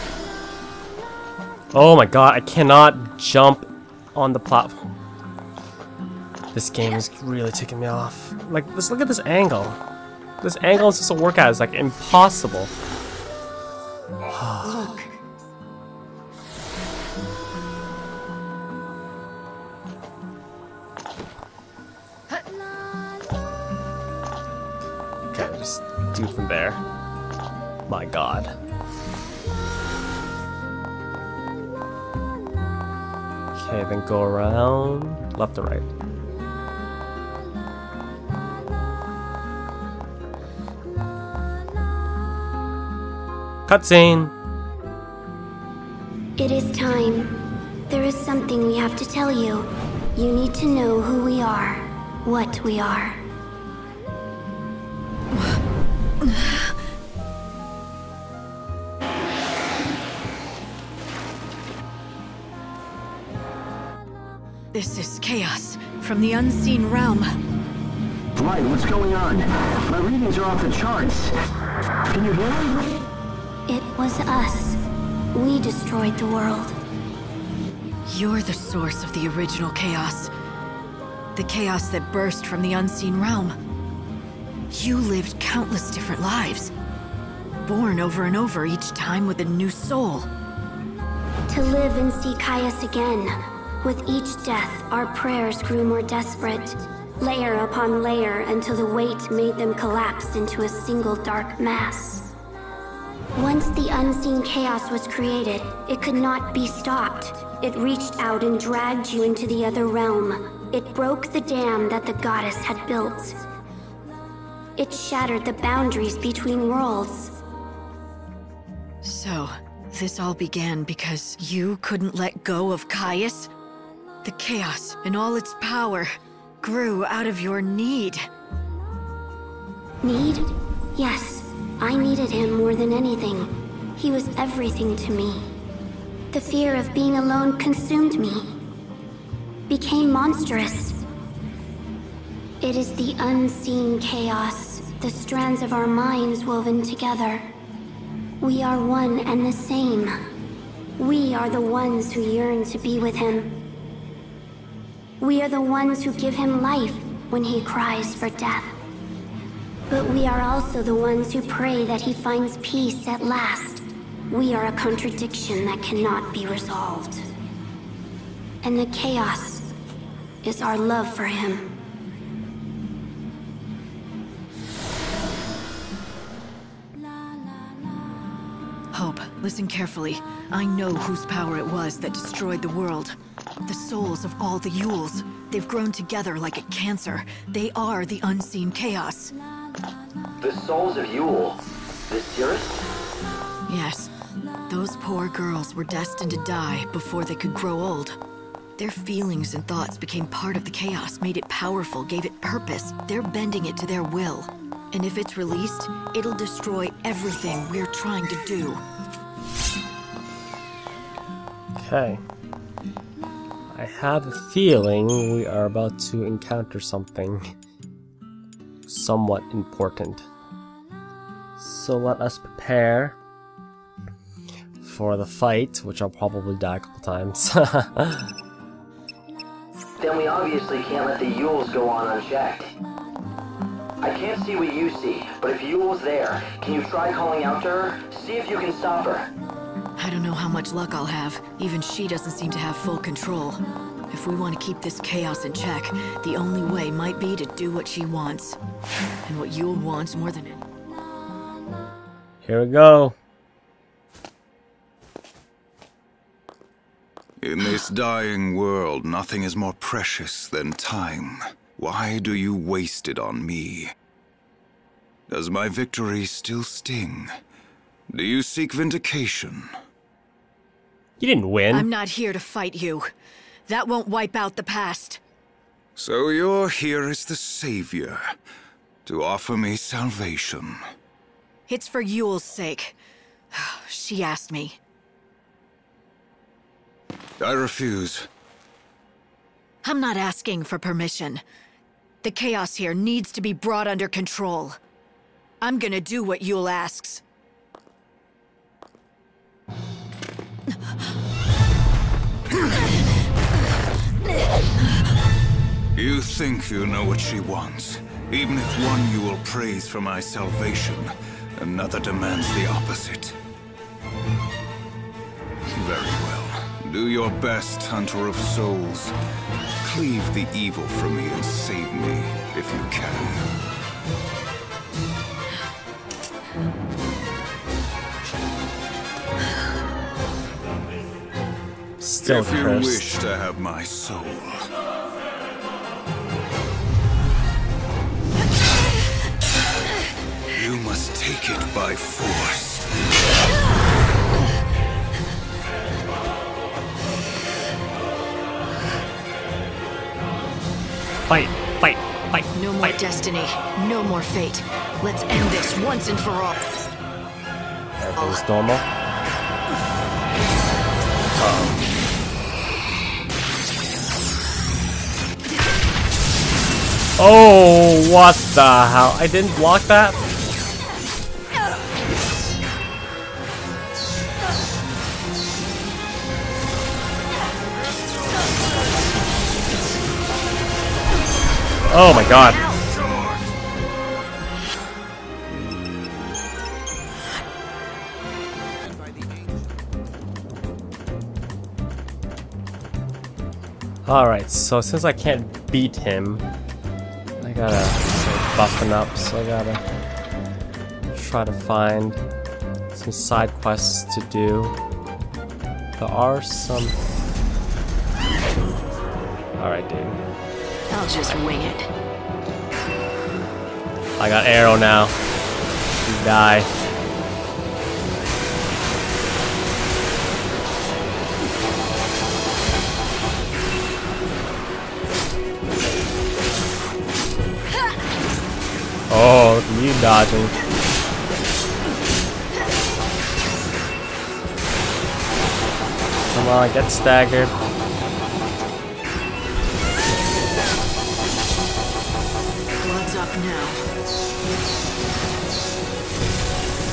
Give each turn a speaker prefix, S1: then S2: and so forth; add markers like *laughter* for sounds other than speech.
S1: Oh my god, I cannot jump on the platform. This game is really ticking me off. Like, let's look at this angle. This angle is just a workout. It's like impossible. *sighs*
S2: Look.
S1: Okay, just do from there. My god. Okay, then go around left to right. Cutscene.
S3: It is time. There is something we have to tell you. You need to know who we are, what we are.
S2: This is chaos from the unseen realm.
S4: Light, what's going on? My readings are off the charts. Can you hear me?
S3: It was us. We destroyed the world.
S2: You're the source of the original chaos. The chaos that burst from the unseen realm. You lived countless different lives. Born over and over each time with a new soul.
S3: To live and see Caius again. With each death, our prayers grew more desperate. Layer upon layer until the weight made them collapse into a single dark mass. Once the unseen chaos was created, it could not be stopped. It reached out and dragged you into the other realm. It broke the dam that the goddess had built. It shattered the boundaries between worlds.
S2: So, this all began because you couldn't let go of Caius? The chaos and all its power grew out of your need.
S3: Need? Yes, I needed him more than anything. He was everything to me. The fear of being alone consumed me. Became monstrous. It is the unseen chaos, the strands of our minds woven together. We are one and the same. We are the ones who yearn to be with him. We are the ones who give him life when he cries for death. But we are also the ones who pray that he finds peace at last. We are a contradiction that cannot be resolved. And the chaos is our love for him.
S2: Hope, listen carefully. I know whose power it was that destroyed the world. The souls of all the Yeuls. They've grown together like a cancer. They are the unseen chaos.
S5: The souls of Yeul. The Cirrus?
S2: Yes. Those poor girls were destined to die before they could grow old. Their feelings and thoughts became part of the chaos, made it powerful, gave it purpose. They're bending it to their will. And if it's released, it'll destroy everything we're trying to do.
S1: Okay. I have a feeling we are about to encounter something somewhat important. So let us prepare for the fight, which I'll probably die a couple times. *laughs*
S5: Then we obviously can't let the Yeuls go on unchecked. I can't see what you see, but if Yeul's there, can you try calling out to her? See if you can stop her.
S2: I don't know how much luck I'll have. Even she doesn't seem to have full control. If we want to keep this chaos in check, the only way might be to do what she wants. And what Yeul wants more than it.
S1: Here we go.
S6: In this dying world, nothing is more precious than time. Why do you waste it on me? Does my victory still sting? Do you seek vindication?
S1: You didn't win.
S2: I'm not here to fight you. That won't wipe out the past.
S6: So you're here as the savior, to offer me salvation.
S2: It's for Yeul's sake. *sighs* She asked me.
S6: I refuse.
S2: I'm not asking for permission. The chaos here needs to be brought under control. I'm gonna do what Yule asks.
S6: You think you know what she wants. Even if one you will praise for my salvation, another demands the opposite. Very well. Do your best, Hunter of Souls. Cleave the evil from me and save me, if you can.
S1: Still
S6: if you wish to have my soul, you must take it by force.
S1: Fight, fight, fight.
S2: No more destiny, no more fate. Let's end this once and for all.
S1: Everything's normal. Oh, what the hell? I didn't block that? Oh my god. Alright, so since I can't beat him, gotta start buffing up, so I gotta try to find some side quests to do. There are some. Alright, dude.
S2: I'll just wing it.
S1: I got arrow now. You die. You dodging. Come on, get staggered.
S2: Blood's up now.